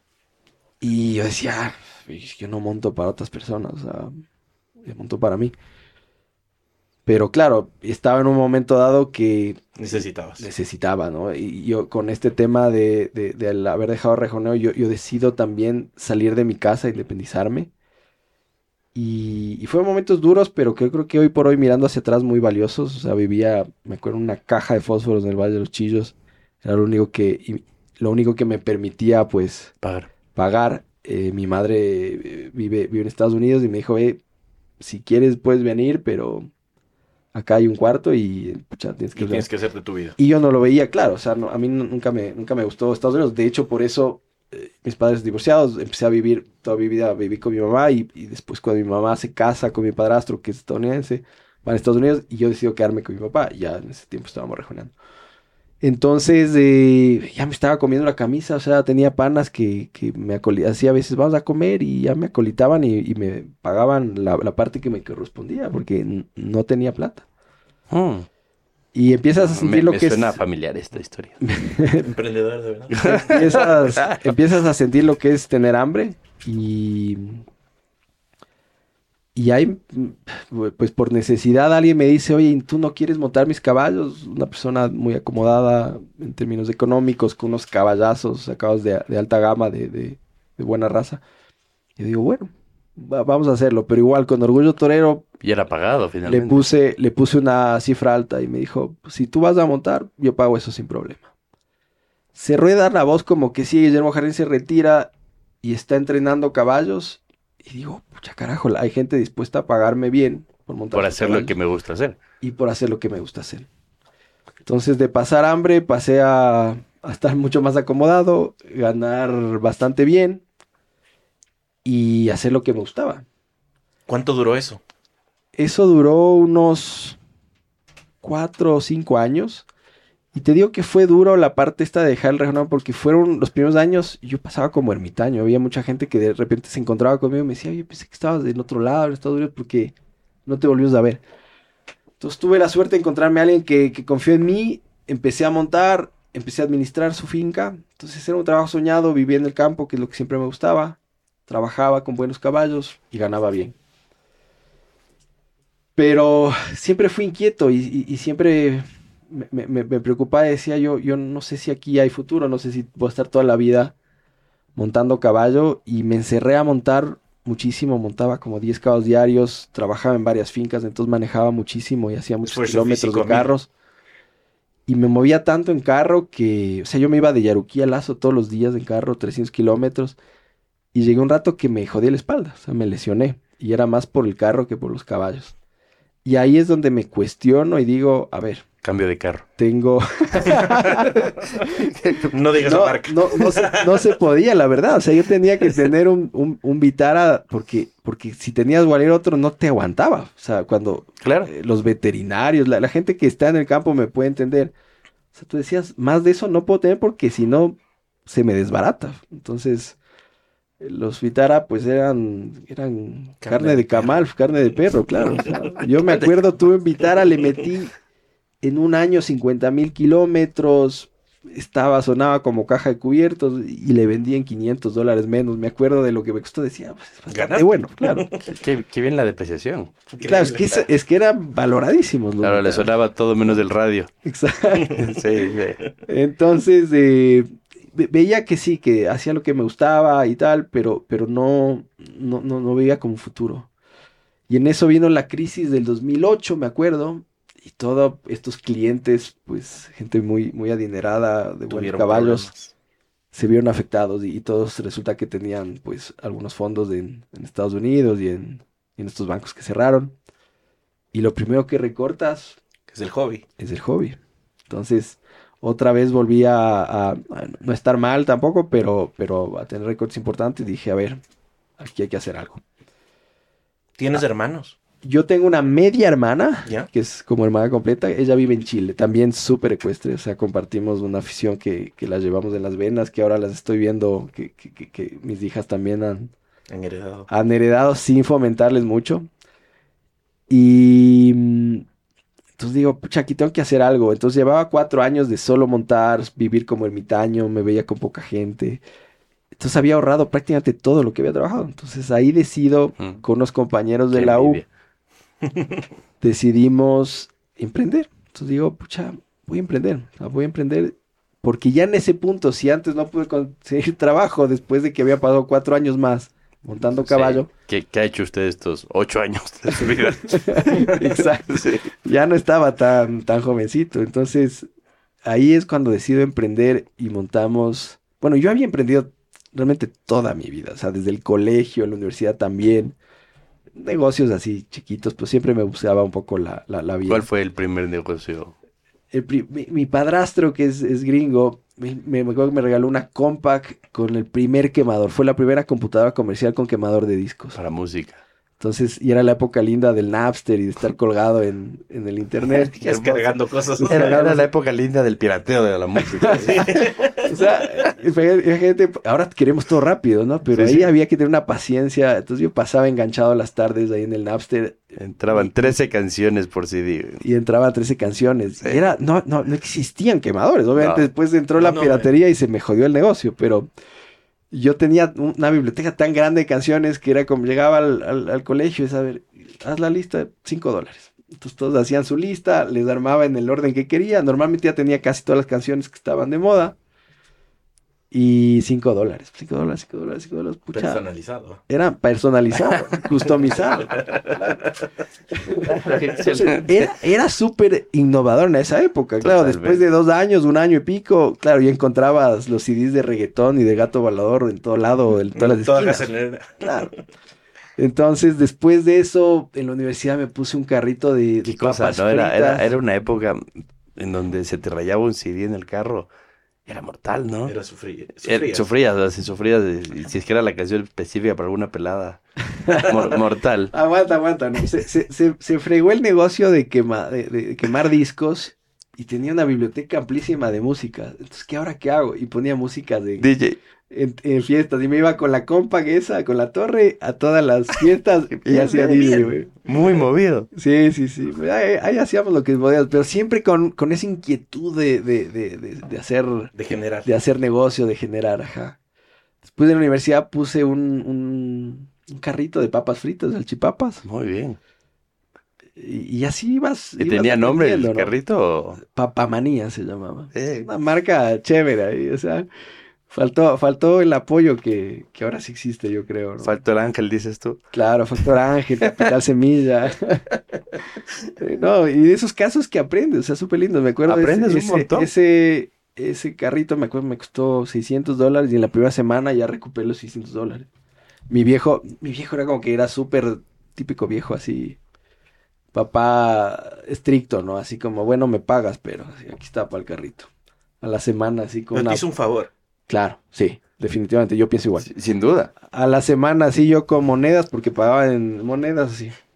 Y yo decía, "Uy, yo no monto para otras personas, o sea, yo monto para mí. Pero claro, estaba en un momento dado que Necesitabas. necesitaba, ¿no? Y yo con este tema de, de, de haber dejado rejoneo, yo, yo decido también salir de mi casa, independizarme. Y, y fueron momentos duros, pero que yo creo que hoy por hoy mirando hacia atrás muy valiosos. O sea, vivía, me acuerdo, una caja de fósforos en el Valle de los Chillos. Era lo único que, y lo único que me permitía, pues, Pagar. pagar. Eh, mi madre eh, vive, vive en Estados Unidos y me dijo, eh, si quieres puedes venir, pero acá hay un cuarto y pucha, tienes que... Y tienes que hacer de tu vida. Y yo no lo veía claro, o sea, no- a mí nu- nunca me, nunca me gustó Estados Unidos. De hecho, por eso eh, mis padres divorciados, empecé a vivir, toda mi vida viví con mi mamá y, y después cuando mi mamá se casa con mi padrastro, que es estadounidense, van a Estados Unidos y yo decido quedarme con mi papá. Ya en ese tiempo estábamos rejoneando. Entonces, eh, ya me estaba comiendo la camisa, o sea, tenía panas que, que me hacía a veces, vamos a comer y ya me acolitaban y, y me pagaban la, la parte que me correspondía porque no tenía plata. Mm. Y empiezas a sentir Me, lo me que suena es... familiar esta historia. Emprendedor, de verdad. empiezas, empiezas a sentir lo que es tener hambre y, y hay, pues por necesidad alguien me dice, oye, ¿tú no quieres montar mis caballos? Una persona muy acomodada en términos económicos, con unos caballazos sacados de, de alta gama, de, de- de buena raza. Y digo, bueno, va- vamos a hacerlo, pero igual con orgullo torero Y era pagado le finalmente. puse, le puse una cifra alta y me dijo, si tú vas a montar, yo pago eso sin problema. Se rueda la voz como que sí, Guillermo Jardín se retira y está entrenando caballos. Y digo, pucha carajo, hay gente dispuesta a pagarme bien por montar por hacer lo que me gusta hacer. y por hacer lo que me gusta hacer. Entonces, de pasar hambre, pasé a, a estar mucho más acomodado, ganar bastante bien y hacer lo que me gustaba. ¿Cuánto duró eso? Eso duró unos cuatro o cinco años. Y te digo que fue duro la parte esta de dejar el regional porque fueron los primeros años, yo pasaba como ermitaño. Había mucha gente que de repente se encontraba conmigo y me decía, oye, pensé que estabas del otro lado, en Estados Unidos, porque no te volvías a ver. Entonces tuve la suerte de encontrarme a alguien que, confió en mí, empecé a montar, empecé a administrar su finca. Entonces era un trabajo soñado, vivía en el campo, que es lo que siempre me gustaba. Trabajaba con buenos caballos y ganaba bien. Pero siempre fui inquieto y siempre me, me- me- preocupaba decía yo, yo no sé si aquí hay futuro, no sé si voy a estar toda la vida montando caballo y me encerré a montar muchísimo, montaba como 10 caballos diarios, trabajaba en varias fincas, entonces manejaba muchísimo y hacía muchos Esfuerzo kilómetros físico, de carros. Y me movía tanto en carro que, o sea, yo me iba de Yaruquí a Lazo todos los días en carro, 300 kilómetros. Y llegué un rato que me jodí la espalda, o sea, me lesioné. Y era más por el carro que por los caballos. Y ahí es donde me cuestiono y digo, a ver, Cambio de carro. tengo... No digas no, la marca. no, no se, no se podía, la verdad. O sea, yo tenía que tener un, un, un Vitara porque, porque si tenías cualquier otro no te aguantaba. O sea, cuando Claro. eh, los veterinarios, la, la gente que está en el campo me puede entender. O sea, tú decías, más de eso no puedo tener porque si no se me desbarata. Entonces, los Vitara pues eran, eran Carne carne, de de camal, carne de perro, claro. O sea, yo me acuerdo, tuve en Vitara, le metí en un año 50 mil kilómetros, estaba, sonaba como caja de cubiertos y le vendí en 500 dólares menos. Me acuerdo de lo que me costó, decía, pues es bastante Ganaste. bueno, claro. Qué, qué bien la depreciación. Claro, es que, es, es que eran valoradísimos. Claro, le sonaba todo menos del radio. Exacto. Sí, sí. Entonces, eh, ve- veía que sí, que hacía lo que me gustaba y tal, pero, pero no, no, no, no veía como futuro. Y en eso vino la crisis del 2008, me acuerdo, y todos estos clientes, pues gente muy, muy adinerada, de buenos caballos, problemas. se vieron afectados y, y todos resulta que tenían pues algunos fondos en, en Estados Unidos y en, en estos bancos que cerraron. Y lo primero que recortas Es el hobby. es el hobby. Entonces, otra vez volví a, a- a no estar mal tampoco, pero, pero a tener récords importantes. Dije, a ver, aquí hay que hacer algo. ¿Tienes hermanos? Yo tengo una media hermana, que es como hermana completa. Ella vive en Chile, también súper ecuestre. O sea, compartimos una afición que, que la llevamos en las venas, que ahora las estoy viendo, que, que- que- que mis hijas también han, Han heredado. han heredado sin fomentarles mucho. Y entonces digo, pucha, aquí tengo que hacer algo. Entonces llevaba cuatro años de solo montar, vivir como ermitaño, me veía con poca gente. Entonces había ahorrado prácticamente todo lo que había trabajado. Entonces ahí decido, Mm. con unos compañeros de Qué la U, envidia. decidimos emprender. Entonces digo, pucha, voy a emprender. o sea, voy a emprender. Porque ya en ese punto, si antes no pude conseguir trabajo después de que había pasado cuatro años más montando caballo. ¿Qué, qué ha hecho usted estos ocho años de su vida? Exacto. Ya no estaba tan, tan jovencito. Entonces, ahí es cuando decido emprender y montamos. Bueno, yo había emprendido realmente toda mi vida. O sea, desde el colegio, la universidad también. Negocios así chiquitos, pues siempre me buscaba un poco la, la, la vida. ¿Cuál fue el primer negocio? El pri- mi, mi padrastro, que es, es gringo, me, me, acuerdo que me regaló una compact con el primer quemador. Fue la primera computadora comercial con quemador de discos. Para música. Entonces, y era la época linda del Napster y de estar colgado en, en el internet. Descargando cosas. Era, era la época linda del pirateo de la música. O sea, imagínate, ahora queremos todo rápido, ¿no? Pero Sí, ahí sí. había que tener una paciencia. Entonces yo pasaba enganchado las tardes ahí en el Napster Entraban 13 canciones por CD. y entraba 13 canciones. Era, no, no, no existían quemadores. Obviamente No. después entró No, la no, piratería y se me jodió el negocio, pero yo tenía una biblioteca tan grande de canciones que era como llegaba al, al- colegio y es, a ver, haz la lista, 5 dólares. Entonces todos hacían su lista, les armaba en el orden que quería. Normalmente ya tenía casi todas las canciones que estaban de moda. Y 5 dólares, 5 dólares, 5 dólares, 5 dólares. Pucha, Personalizado. era personalizado, customizado. Era, era súper innovador en esa época, claro, Totalmente. después de dos años, un año y pico, claro, ya encontrabas los CDs de reggaetón y de gato volador en todo lado, en todas las Toda esquinas, claro. Entonces, después de eso, en la universidad me puse un carrito de, de ¿Qué cosa? papas ¿no? Era, era, era una época en donde se te rayaba un CD en el carro. Era mortal, ¿no? Era sufrir. Sufrías, sea, si sufrías, de- y si es que era la canción específica para alguna pelada. Mor- mortal. Aguanta, aguanta, no. Se, se, se, se fregó el negocio de, quema- de, de quemar discos y tenía una biblioteca amplísima de música. Entonces, ¿qué ahora qué hago? Y ponía música de, DJ. En, en fiestas y me iba con la compa esa, con la torre, a todas las fiestas y hacía bien. güey. Muy movido. Sí, sí, sí. Ahí, ahí hacíamos lo que podíamos, pero siempre con, con esa inquietud de, de, de, de, de hacer, De generar. de hacer negocio, de generar, ajá. Después de la universidad puse un, un, un carrito de papas fritas, salchipapas, Muy bien. y, y así ibas. ¿Y ibas tenía nombre el carrito? Papamanía se llamaba. Eh, Una marca chévere ahí, o sea, Faltó, faltó el apoyo que, que ahora sí existe, yo creo. ¿no? Faltó el ángel, dices tú. Claro, Factor Ángel, Capital Semilla. No, y de esos casos que aprendes, o sea, súper lindo. Me acuerdo de Aprendes un ese, montón. ese, ese carrito, me acuerdo, me costó 600 dólares y en la primera semana ya recuperé los 600 dólares. Mi viejo, mi viejo era como que era súper típico viejo, así, papá estricto, ¿no? Así como, bueno, me pagas, pero así, aquí está para el carrito. A la semana, así Pero te una... hizo un favor. Claro, sí, definitivamente, yo pienso igual. Sí, Sin duda. A la semana, así yo con monedas, porque pagaba en monedas, así.